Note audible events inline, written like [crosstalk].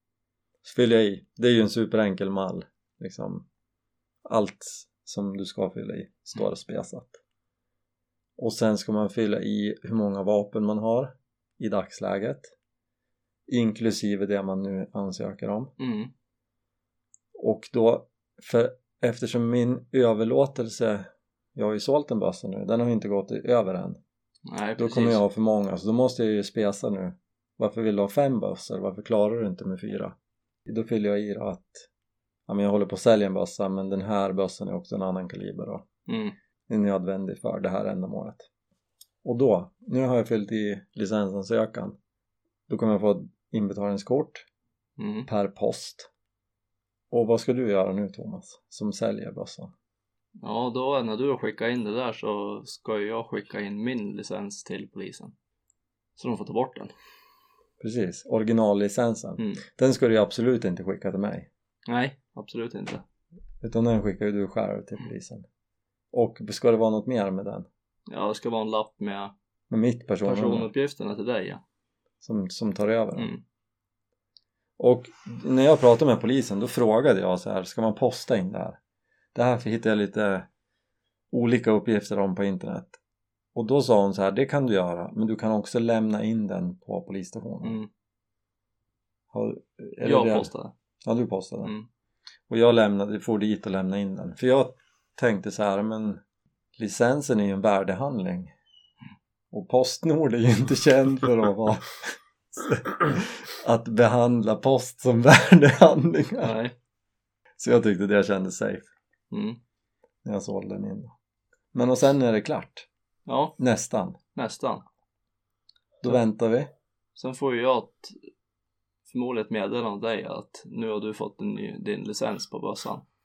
så fyller jag i det är ju en superenkel mall liksom allt som du ska fylla i står spesat och sen ska man fylla i hur många vapen man har i dagsläget inklusive det man nu ansöker om Mm. och då för eftersom min överlåtelse jag har ju sålt en bössa nu den har ju inte gått över än Nej, då precis. kommer jag ha för många så då måste jag ju spesa nu varför vill du ha fem bössor? varför klarar du inte med fyra? då fyller jag i då att ja, men jag håller på att sälja en bössa men den här bössan är också en annan kaliber och Mm. är nödvändig för det här ändamålet och då, nu har jag fyllt i licensansökan då kommer jag få ett inbetalningskort Mm. per post och vad ska du göra nu Thomas som säljer bössan? Ja, då när du har skickat in det där så ska ju jag skicka in min licens till polisen. Så de får ta bort den. precis, originallicensen Mm. den ska du ju absolut inte skicka till mig Nej, absolut inte. Utan den skickar ju du själv till Mm. polisen. Och ska det vara något mer med den? Ja, det ska vara en lapp med Med mitt personnummer personuppgifterna till dig ja. som, som tar över den? Mm. Och när jag pratade med polisen då frågade jag så här, ska man posta in det här? Det här hittade jag lite olika uppgifter om på internet. Och då sa hon så här, det kan du göra men du kan också lämna in den på polisstationen. Mm. Har, är det det? Jag postade. Ja, du postade. Mm. Och jag lämnade, for dit och lämnade in den. För jag tänkte så här, men licensen är ju en värdehandling. Och Postnord är ju inte känd för att vara [laughs] att behandla post som [laughs] värdehandlingar. Nej. Så jag tyckte det kändes safe Mm. när jag sålde den in. Men och sen är det klart, Ja, nästan. nästan. Då väntar vi. Sen får ju jag ett, förmodligen ett meddelande av dig att nu har du fått en ny, din licens på bössan.